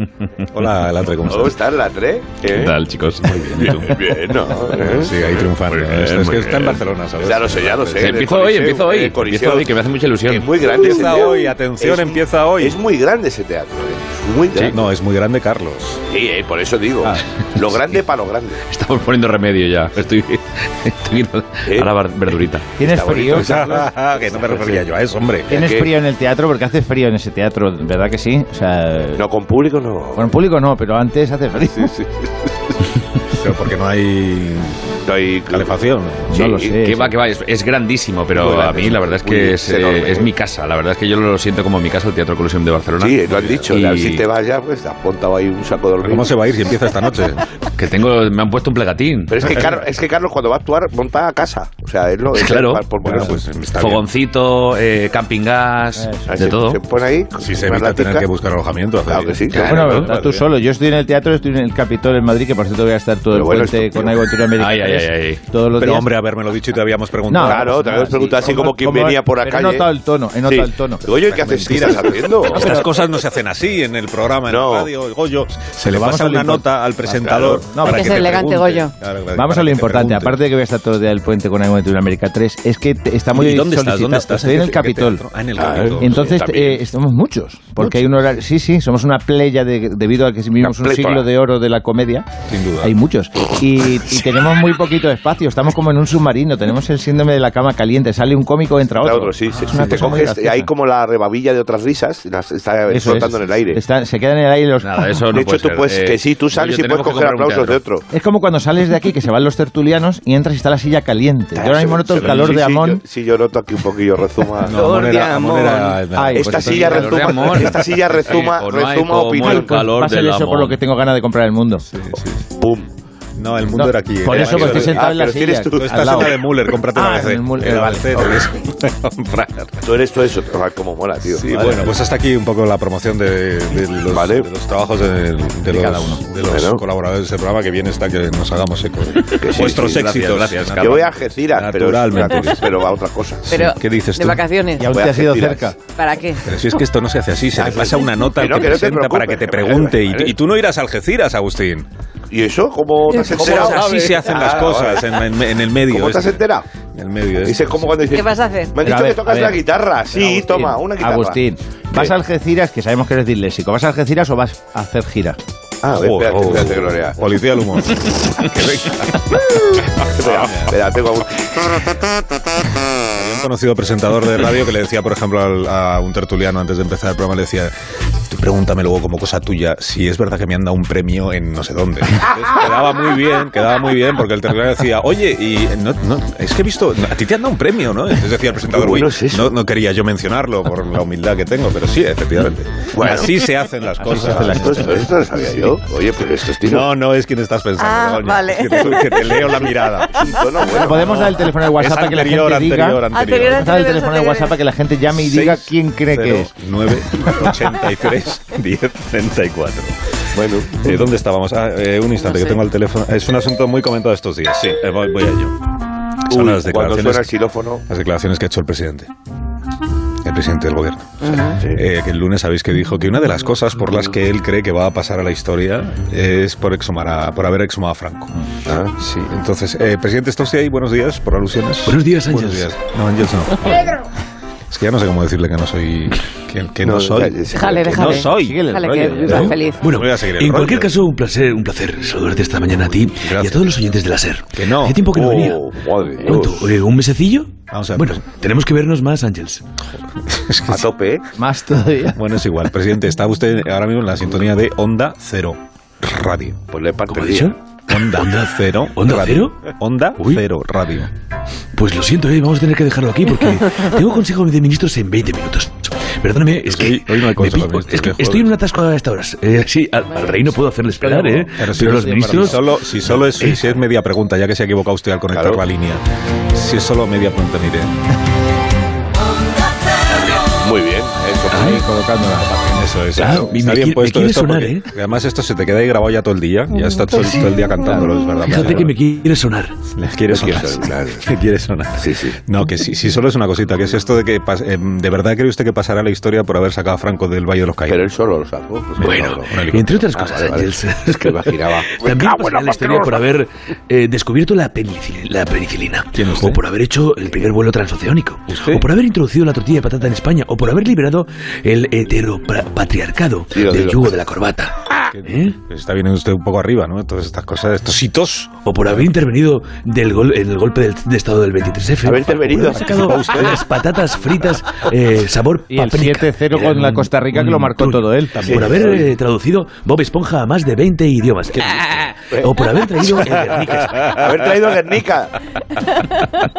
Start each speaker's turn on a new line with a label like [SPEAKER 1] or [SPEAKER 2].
[SPEAKER 1] Hola, Latre, ¿cómo estás?
[SPEAKER 2] ¿Cómo estás, Latre?
[SPEAKER 3] ¿Qué, ¿Qué tal, chicos? Muy bien, ¿y tú?
[SPEAKER 2] bien, ¿no? ¿Eh?
[SPEAKER 1] Eh, Sí, ahí triunfando. Bien, es, es que está en Barcelona, ¿sabes?
[SPEAKER 2] Ya lo sé, ya lo sé.
[SPEAKER 3] Empiezo hoy, empiezo hoy. Empiezo hoy, que me hace mucha ilusión.
[SPEAKER 2] Es muy grande
[SPEAKER 1] empieza
[SPEAKER 2] ese
[SPEAKER 1] hoy, atención, es, empieza hoy.
[SPEAKER 2] Es muy grande ese teatro, ¿eh? Muy grande.
[SPEAKER 1] Sí, no, es muy grande, Carlos.
[SPEAKER 2] Sí, eh, por eso digo. Ah. Lo grande para lo grande.
[SPEAKER 3] Estamos poniendo remedio ya. Estoy, estoy ¿Eh? a la verdurita.
[SPEAKER 4] ¿Tienes frío?
[SPEAKER 1] que no me refería yo a eso, hombre.
[SPEAKER 4] ¿Tienes frío en el teatro? Porque hace frío en ese teatro, ¿verdad que sí? O sea,
[SPEAKER 2] no, con público no.
[SPEAKER 4] Con público no, pero antes hace frío. Sí, sí.
[SPEAKER 1] pero porque no hay
[SPEAKER 2] no hay
[SPEAKER 1] calefacción.
[SPEAKER 4] Sí, no lo sé.
[SPEAKER 3] Que va, que va, es, es grandísimo, pero grande, a mí la verdad es que es, eh, es, mi casa. La verdad es que yo lo siento como mi casa, el Teatro Coliseum de Barcelona.
[SPEAKER 2] Sí, lo han dicho. Y... Si te vas ya, pues te has montado ahí un saco de hormigas.
[SPEAKER 1] ¿Cómo se va a ir si empieza esta noche?
[SPEAKER 3] que tengo, me han puesto un plegatín.
[SPEAKER 2] Pero es que, Carlos, es que Carlos cuando va a actuar, monta a casa. O sea, es lo es
[SPEAKER 3] Claro, por claro pues, fogoncito, eh, camping gas, Así, de todo.
[SPEAKER 2] Se pone ahí.
[SPEAKER 1] Si se evita tener que buscar alojamiento.
[SPEAKER 2] Claro que sí.
[SPEAKER 4] Claro, bueno, estás tú solo. Yo estoy en el teatro, estoy en el Capitol en Madrid, que por cierto voy a estar todo el puente con Agricultura Americana.
[SPEAKER 3] Ahí, ahí.
[SPEAKER 4] Todos los
[SPEAKER 1] pero
[SPEAKER 4] días.
[SPEAKER 1] hombre, haberme lo dicho y te habíamos preguntado.
[SPEAKER 2] No, claro, te habíamos preguntado así como quién venía por acá.
[SPEAKER 4] He notado el tono, he notado sí. el tono.
[SPEAKER 2] Goyo, ¿qué haces? ¿Qué estás haciendo?
[SPEAKER 1] Estas cosas no se hacen así en el programa, en no. la radio. Goyo, se le pasa una nota al presentador.
[SPEAKER 5] No, para que es elegante, Goyo. Claro,
[SPEAKER 4] para Vamos para a lo importante. Aparte de que voy a estar todo el día del puente con Agua de América 3, es que te, está muy
[SPEAKER 1] ¿Y dónde estás? ¿Dónde estás?
[SPEAKER 4] Estoy en el Capitol.
[SPEAKER 1] Ah, en el Capitol.
[SPEAKER 4] Entonces, eh, estamos muchos. Porque hay un horario. Sí, sí, somos una playa debido a que vivimos un siglo de oro de la comedia.
[SPEAKER 1] Sin duda.
[SPEAKER 4] Hay muchos. Y tenemos muy poquito espacio, estamos como en un submarino, tenemos el síndrome de la cama caliente, sale un cómico, entra otro. Ah,
[SPEAKER 2] otro sí, sí, es una cosa coges, hay como la rebabilla de otras risas, las está eso flotando es, en el aire.
[SPEAKER 4] Está, se quedan en el aire los...
[SPEAKER 3] Nada, eso no
[SPEAKER 2] de hecho,
[SPEAKER 3] puede
[SPEAKER 2] tú
[SPEAKER 3] ser.
[SPEAKER 2] puedes, eh, que sí, tú sales y puedes coger aplausos de otro.
[SPEAKER 4] Es como cuando sales de aquí, que se van los tertulianos y entras y está la silla caliente.
[SPEAKER 2] Ah,
[SPEAKER 4] Claro, yo ahora mismo noto el calor
[SPEAKER 2] sí,
[SPEAKER 4] de Amón.
[SPEAKER 2] Sí, yo, noto aquí un poquillo, rezuma.
[SPEAKER 4] no, Amón era, Amón era,
[SPEAKER 2] Ay, esta, pues silla rezuma, esta silla rezuma, rezuma opinión.
[SPEAKER 4] Pásale pues, eso por lo que tengo ganas de comprar el mundo.
[SPEAKER 2] Pum.
[SPEAKER 1] No, el mundo
[SPEAKER 4] no,
[SPEAKER 1] era aquí.
[SPEAKER 4] Por
[SPEAKER 1] era
[SPEAKER 4] eso, porque estoy sentado ah, en la silla.
[SPEAKER 1] Tú, tú estás en la de Müller, cómprate una ah, BC.
[SPEAKER 4] Müller,
[SPEAKER 1] la BC, vale.
[SPEAKER 2] Tú eres todo eso, como mola, tío.
[SPEAKER 1] Sí, vale. bueno, pues hasta aquí un poco la promoción de, de, los, vale. de los, trabajos de, de los, cada uno. los bueno. colaboradores del programa, que bien está que nos hagamos eco de sí, vuestros sí, éxitos.
[SPEAKER 2] Gracias, gracias, Yo voy a Algeciras,
[SPEAKER 1] Naturalmente.
[SPEAKER 2] Pero, pero a otra cosa.
[SPEAKER 5] Pero,
[SPEAKER 1] ¿Qué dices tú?
[SPEAKER 5] De vacaciones.
[SPEAKER 4] Y aún te has ido cerca.
[SPEAKER 5] ¿Para qué?
[SPEAKER 1] Pero si es que esto no se hace así, se
[SPEAKER 2] Ah,
[SPEAKER 1] le pasa una nota al que presenta para que te pregunte. Y tú no irás a Algeciras, Agustín.
[SPEAKER 2] ¿Y eso? ¿Cómo te has enterado? Ah,
[SPEAKER 1] Así se hacen las cosas eh, en, en, en el medio. este?
[SPEAKER 2] ¿Cómo te has enterado?
[SPEAKER 1] En el medio. este.
[SPEAKER 2] Dice, como cuando dices,
[SPEAKER 5] ¿Qué vas a hacer?
[SPEAKER 2] Me han dicho ver, que tocas la guitarra. Sí, Agustín, toma, una guitarra.
[SPEAKER 4] Agustín, ¿vas a Algeciras, que sabemos que eres disléxico, ¿vas a Algeciras o vas a hacer giras?
[SPEAKER 2] Ah, a ver, oh, espérate, espérate, oh, Gloria.
[SPEAKER 1] Policía del humor.
[SPEAKER 2] Espera, tengo un...
[SPEAKER 1] un conocido presentador de radio que le decía, por ejemplo, al, a un tertuliano antes de empezar el programa, le decía, tú pregúntame luego como cosa tuya si es verdad que me han dado un premio en no sé dónde. Entonces, quedaba muy bien, quedaba muy bien, porque el tertuliano decía, oye, y no, no, es que he visto, a ti te han dado un premio, ¿no? Entonces decía el presentador,
[SPEAKER 2] bueno
[SPEAKER 1] "Uy,
[SPEAKER 2] es eso".
[SPEAKER 1] no, no quería yo mencionarlo por la humildad que tengo, pero sí, efectivamente.
[SPEAKER 2] Bueno.
[SPEAKER 1] así se hacen las cosas.
[SPEAKER 2] Ah, Esto, esto- esto lo sabía yo. Oye, pero esto es tino.
[SPEAKER 1] No, no es quien estás pensando.
[SPEAKER 5] Ah,
[SPEAKER 1] Begoña.
[SPEAKER 5] vale.
[SPEAKER 1] Que te, que te leo la mirada.
[SPEAKER 2] Bueno, bueno.
[SPEAKER 4] Podemos dar el teléfono de
[SPEAKER 1] es
[SPEAKER 4] WhatsApp para Pues que la gente
[SPEAKER 1] anterior,
[SPEAKER 4] diga.
[SPEAKER 1] anterior,
[SPEAKER 5] Anterior,
[SPEAKER 1] anterior.
[SPEAKER 4] Vamos a dar el teléfono de WhatsApp para que la gente llame y diga quién cree que es.
[SPEAKER 1] 9, 83, 10, 34.
[SPEAKER 2] Bueno.
[SPEAKER 1] Eh, ¿Dónde estábamos? Ah, eh, un instante,
[SPEAKER 5] No
[SPEAKER 1] que
[SPEAKER 5] sé.
[SPEAKER 1] tengo el teléfono. Es un asunto muy comentado estos días. Sí, eh, voy, voy a ello. Son
[SPEAKER 2] Uy, cuando suena
[SPEAKER 1] las
[SPEAKER 2] el
[SPEAKER 1] declaraciones,
[SPEAKER 2] xilófono.
[SPEAKER 1] las declaraciones que ha hecho el presidente. El presidente del gobierno. Eh, que el lunes sabéis que dijo que una de las cosas por las que él cree que va a pasar a la historia es por exhumar a- por haber exhumado a Franco.
[SPEAKER 2] Ah.
[SPEAKER 1] Sí, entonces, eh, presidente, ¿está usted ahí? Buenos días, por alusiones.
[SPEAKER 3] Buenos días,
[SPEAKER 1] Buenos
[SPEAKER 3] Ángels.
[SPEAKER 1] días. No, Ángels no. Es que ya no sé cómo decirle que no soy. que, que no, soy.
[SPEAKER 2] es-
[SPEAKER 5] Déjale,
[SPEAKER 2] que-
[SPEAKER 5] déjale.
[SPEAKER 1] No soy.
[SPEAKER 4] Síguele el
[SPEAKER 5] Déjale que
[SPEAKER 4] rollo,
[SPEAKER 5] viva
[SPEAKER 1] ¿eh?
[SPEAKER 5] feliz.
[SPEAKER 1] Bueno, voy a seguir el
[SPEAKER 6] en
[SPEAKER 1] rollo.
[SPEAKER 6] cualquier caso, un placer, un placer saludarte esta mañana a ti y
[SPEAKER 1] Gracias.
[SPEAKER 6] a todos los oyentes de la SER.
[SPEAKER 1] Que no.
[SPEAKER 6] Hace tiempo que no
[SPEAKER 2] Oh,
[SPEAKER 6] venía.
[SPEAKER 2] madre de
[SPEAKER 6] ¿Cuánto?
[SPEAKER 2] Dios.
[SPEAKER 6] Eh, ¿Un mesecillo?
[SPEAKER 1] Vamos a ver.
[SPEAKER 6] Bueno, tenemos que vernos más, Ángels.
[SPEAKER 1] Es que
[SPEAKER 2] A tope, ¿eh?
[SPEAKER 4] Más todavía.
[SPEAKER 1] Bueno, es igual. Presidente, está usted ahora mismo en la sintonía de Onda Cero Radio.
[SPEAKER 2] Ponle parte
[SPEAKER 6] ¿Cómo ha
[SPEAKER 2] del
[SPEAKER 6] dicho?
[SPEAKER 2] día.
[SPEAKER 1] Onda, Cero.
[SPEAKER 6] ¿Onda
[SPEAKER 1] Radio. Onda
[SPEAKER 6] Uy.
[SPEAKER 1] Cero Radio.
[SPEAKER 6] Pues lo siento, eh, vamos a tener que dejarlo aquí porque tengo consejo de ministros en 20 minutos. Perdóname, es
[SPEAKER 1] Pues hoy-
[SPEAKER 6] que,
[SPEAKER 1] hoy no hay
[SPEAKER 6] me
[SPEAKER 1] consejo de
[SPEAKER 6] pico-
[SPEAKER 1] ministros,
[SPEAKER 6] es que
[SPEAKER 1] qué joder.
[SPEAKER 6] estoy en un atasco a estas horas. Eh, sí, al, al rey no puedo hacerle esperar, ¿eh? Pero,
[SPEAKER 1] si,
[SPEAKER 6] los ministros...
[SPEAKER 1] solo, si solo es, si es media pregunta, ya que se ha equivocado usted al conectar
[SPEAKER 2] Eh. Claro.
[SPEAKER 1] la línea. Si es solo media pregunta, mire.
[SPEAKER 2] Muy bien, eso.
[SPEAKER 1] Ahí colocándola. Ah. Eso es.
[SPEAKER 6] Claro,
[SPEAKER 1] eso.
[SPEAKER 6] me-
[SPEAKER 1] está
[SPEAKER 6] me
[SPEAKER 1] bien
[SPEAKER 6] quiere-
[SPEAKER 1] puesto
[SPEAKER 6] me quiere
[SPEAKER 1] esto.
[SPEAKER 6] sonar,
[SPEAKER 1] porque-
[SPEAKER 6] ¿eh?
[SPEAKER 1] porque Además, esto se te queda ahí grabado ya todo el día. Ya está todo, todo el día cantándolo, es verdad.
[SPEAKER 6] Fíjate que me quiere sonar.
[SPEAKER 1] Les quiere sonar.
[SPEAKER 2] quiere sonar.
[SPEAKER 1] Le quiere sonar.
[SPEAKER 2] Sí, sí.
[SPEAKER 1] No, que sí, sí, solo es una cosita, que es esto de que pas- em, de verdad cree usted que pasará la historia por haber sacado a Franco del Valle de los
[SPEAKER 2] Pero él
[SPEAKER 1] Caídos.
[SPEAKER 2] solo lo sacó. Pues
[SPEAKER 6] Bueno,
[SPEAKER 1] helicóptero.
[SPEAKER 6] entre otras
[SPEAKER 2] Ah,
[SPEAKER 6] cosas,
[SPEAKER 2] vale, vale.
[SPEAKER 6] Ángels.
[SPEAKER 2] Es que imaginaba. Me
[SPEAKER 6] También
[SPEAKER 2] cago en
[SPEAKER 6] pasará
[SPEAKER 2] la
[SPEAKER 6] la historia
[SPEAKER 2] patrona.
[SPEAKER 6] por haber eh, descubierto la, penicil- la penicilina.
[SPEAKER 1] ¿Quién usted?
[SPEAKER 6] O por haber hecho el primer vuelo transoceánico.
[SPEAKER 1] ¿Usted?
[SPEAKER 6] O por haber introducido la tortilla de patata en España. O por haber liberado el heteropatriarcado
[SPEAKER 2] Dilo,
[SPEAKER 6] del
[SPEAKER 2] dilo.
[SPEAKER 6] yugo de la corbata. ¿Eh?
[SPEAKER 1] Está bien usted un poco arriba, ¿no? Todas estas cosas, estos hitos.
[SPEAKER 6] O por haber intervenido del gol- en el golpe del, de estado del 23F.
[SPEAKER 2] Haber
[SPEAKER 6] O por
[SPEAKER 2] intervenido.
[SPEAKER 6] haber sacado las patatas fritas eh, sabor
[SPEAKER 4] Y el
[SPEAKER 6] paprika.
[SPEAKER 4] 7-0 con
[SPEAKER 6] Era
[SPEAKER 4] la
[SPEAKER 6] un-
[SPEAKER 4] Costa Rica que lo
[SPEAKER 6] un
[SPEAKER 4] marcó
[SPEAKER 6] truño.
[SPEAKER 4] todo él
[SPEAKER 6] Por
[SPEAKER 4] también.
[SPEAKER 6] haber eh, traducido Bob Esponja a más de 20 idiomas. Ah, o por haber traído el Guernica.
[SPEAKER 2] Haber traído a Guernica.